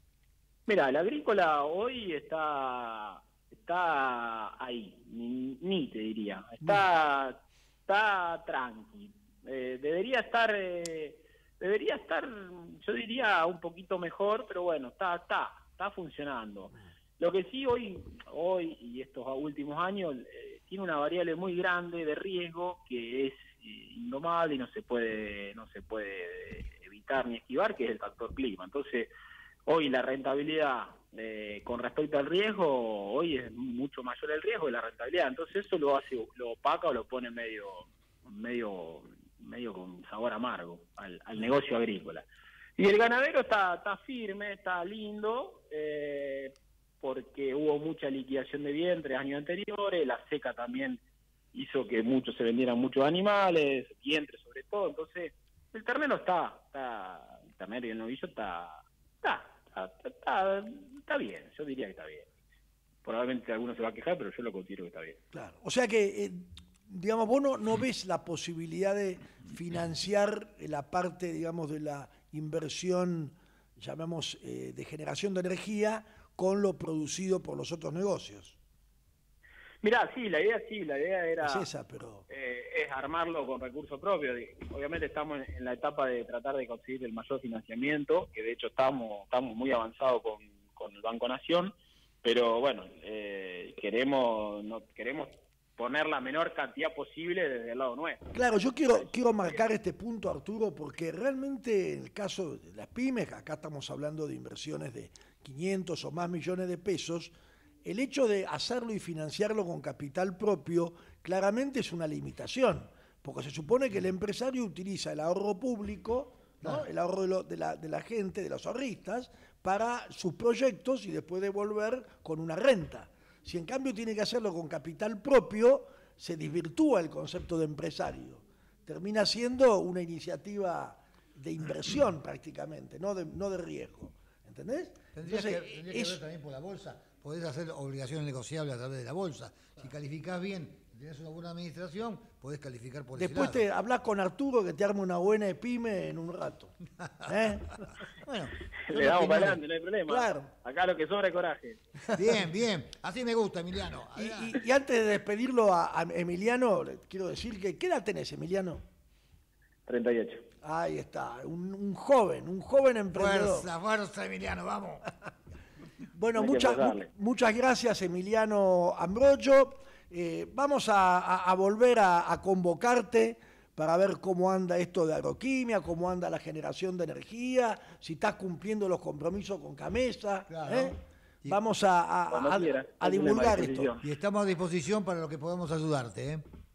Mira, el agrícola hoy está está ahí, ni, te diría, está está tranqui. Eh, debería estar eh, debería estar, yo diría un poquito mejor, pero bueno, está está está funcionando. Lo que sí hoy hoy y estos últimos años eh, tiene una variable muy grande de riesgo que es indomable y no se puede no se puede evitar ni esquivar que es el factor clima entonces hoy la rentabilidad eh, con respecto al riesgo hoy es mucho mayor el riesgo de la rentabilidad entonces eso lo hace lo opaca o lo pone medio medio con sabor amargo al, negocio agrícola y el ganadero está está firme está lindo eh, porque hubo mucha liquidación de vientres años anteriores la seca también hizo que muchos se vendieran muchos animales, vientres sobre todo, entonces el ternero está, está el ternero y el novillo está, está, está, está, bien, yo diría que está bien. Probablemente alguno se va a quejar, pero yo lo considero que está bien. Claro, o sea que, eh, digamos, vos no, no ves la posibilidad de financiar la parte, digamos, de la inversión, llamamos, eh, de generación de energía con lo producido por los otros negocios. Mirá, sí, la idea sí, la idea era es, esa, pero... Eh, es armarlo con recursos propios. Obviamente estamos en la etapa de tratar de conseguir el mayor financiamiento, que de hecho estamos, estamos muy avanzados con, con el Banco Nación, pero bueno, eh, queremos, no, queremos poner la menor cantidad posible desde el lado nuestro. Claro, yo quiero, quiero marcar este punto, Arturo, porque realmente en el caso de las pymes, acá estamos hablando de inversiones de 500 o más millones de pesos, el hecho de hacerlo y financiarlo con capital propio claramente es una limitación, porque se supone que el empresario utiliza el ahorro público, el ahorro de, la, de, la, gente, de los ahorristas, para sus proyectos y después devolver con una renta. Si en cambio tiene que hacerlo con capital propio, se desvirtúa el concepto de empresario. Termina siendo una iniciativa de inversión prácticamente, no de, no de riesgo. ¿Entendés? Tendría que, ver también por la bolsa podés hacer obligaciones negociables a través de la bolsa. Si calificás bien, tenés una buena administración, podés calificar por Después te hablas con Arturo que te arme una buena pyme en un rato. ¿Eh? bueno, le damos para adelante, no hay problema. Claro. Acá lo que sobra es coraje. Bien, bien. Así me gusta, Emiliano. Y, antes de despedirlo a, Emiliano, quiero decir que, ¿qué edad tenés, Emiliano? 38. Ahí está, un, un joven, un joven emprendedor. Fuerza, fuerza, Emiliano, vamos. Bueno, muchas, muchas gracias Emiliano Ambrogio. Eh, vamos a, volver a, convocarte para ver cómo anda esto de agroquimia, cómo anda la generación de energía, si estás cumpliendo los compromisos con Camesa. ¿eh? vamos a, quiera, divulgar esto. Y estamos a disposición para lo que podamos ayudarte. ¿eh?